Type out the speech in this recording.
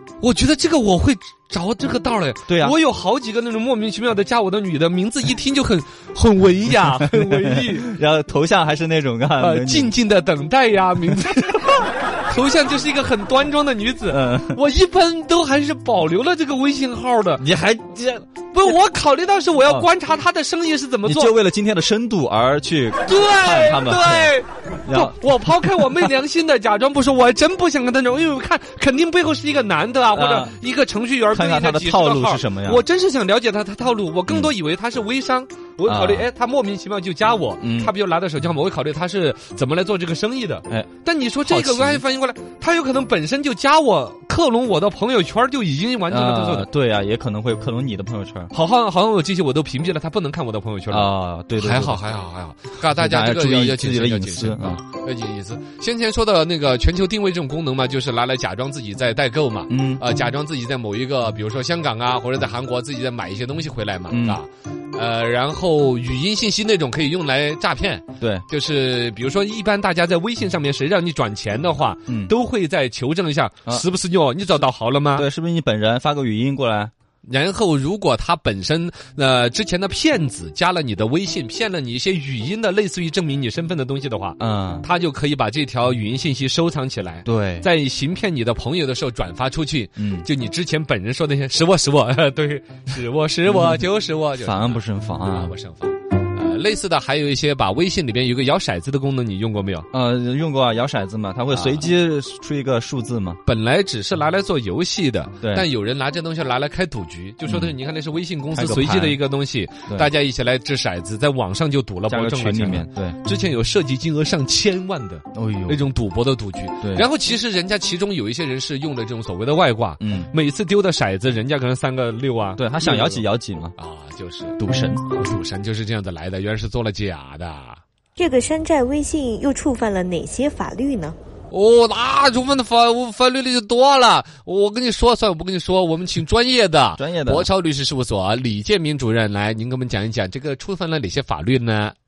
我觉得这个我会着这个道儿嘞。对啊我有好几个那种莫名其妙的加我的女的名字，一听就很很文 雅，很文艺。然后头像还是那种啊，呃，静静的等待呀，名字。头像就是一个很端庄的女子，嗯，我一般都还是保留了这个微信号的。你还这，不是，我考虑到是我要哦观察她的生意是怎么你做就。为了今天的深度而去对看他们，对，然后不，我抛开我昧良心的假装不说，我还真不想跟他聊，因为我看肯定背后是一个男的啊，或者一个程序员看对看应他的几十套个路号是什么呀我真是想了解他的套路，我更多以为他是微商。我考虑，啊哎，他莫名其妙就加我嗯，他不就拿到手机号码？我考虑他是怎么来做这个生意的。哎，但你说这个好奇关系反应过来，他有可能本身就加我克隆我的朋友圈，就已经完成了动作啊的。对啊，也可能会克隆你的朋友圈好像好像我这些我都屏蔽了，他不能看我的朋友圈了。啊，对对，还对好，还好还好，告诉大大家家这个注要意要自谨己的慎要隐谨私慎啊，要谨隐私。先前说的那个全球定位这种功能嘛，就是拿来假装自己在代购嘛。嗯，呃，假装自己在某一个，比如说香港啊，或者在韩国自己在买一些东西回来嘛，嗯啊，呃，然后语音信息那种可以用来诈骗，对，就是比如说一般大家在微信上面谁让你转钱的话，嗯，都会再求证一下啊是不是你哦，你找到号了吗？对，是不是你本人发个语音过来？然后，如果他本身呃之前的骗子加了你的微信，骗了你一些语音的类似于证明你身份的东西的话，嗯，他就可以把这条语音信息收藏起来，对，在行骗你的朋友的时候转发出去。嗯，就你之前本人说的那些，是我是我， 呃对，是我是我就是我，就是防不胜防啊啊，我。上访。呃，类似的还有一些把微信里边有个摇骰子的功能，你用过没有？呃，用过啊，摇骰子嘛，它会随啊机出一个数字嘛。本来只是拿来做游戏的，对嗯但有人拿这东西拿来开赌局，就说的是你看那是微信公开司个随机盘的一个东西对，大家一起来掷骰子，在网上就赌了，加博个挣了群钱里了面，。对，之前有涉及金额上千万的哦呦那种赌博的赌局，嗯对然后其实人家其中有一些人是用的这种所谓的外挂，嗯，每次丢的骰子，人家可能三个六啊，对他想六摇个几摇几嘛，啊，就是赌神。赌神就是这样子来的，原来是做了假的。这个山寨微信又触犯了哪些法律呢？哦，那中文的法法律的就多了。我跟你说，算了，我不跟你说，我们请专业的、专业的博超律师事务所李建明主任来，您给我们讲一讲这个触犯了哪些法律呢？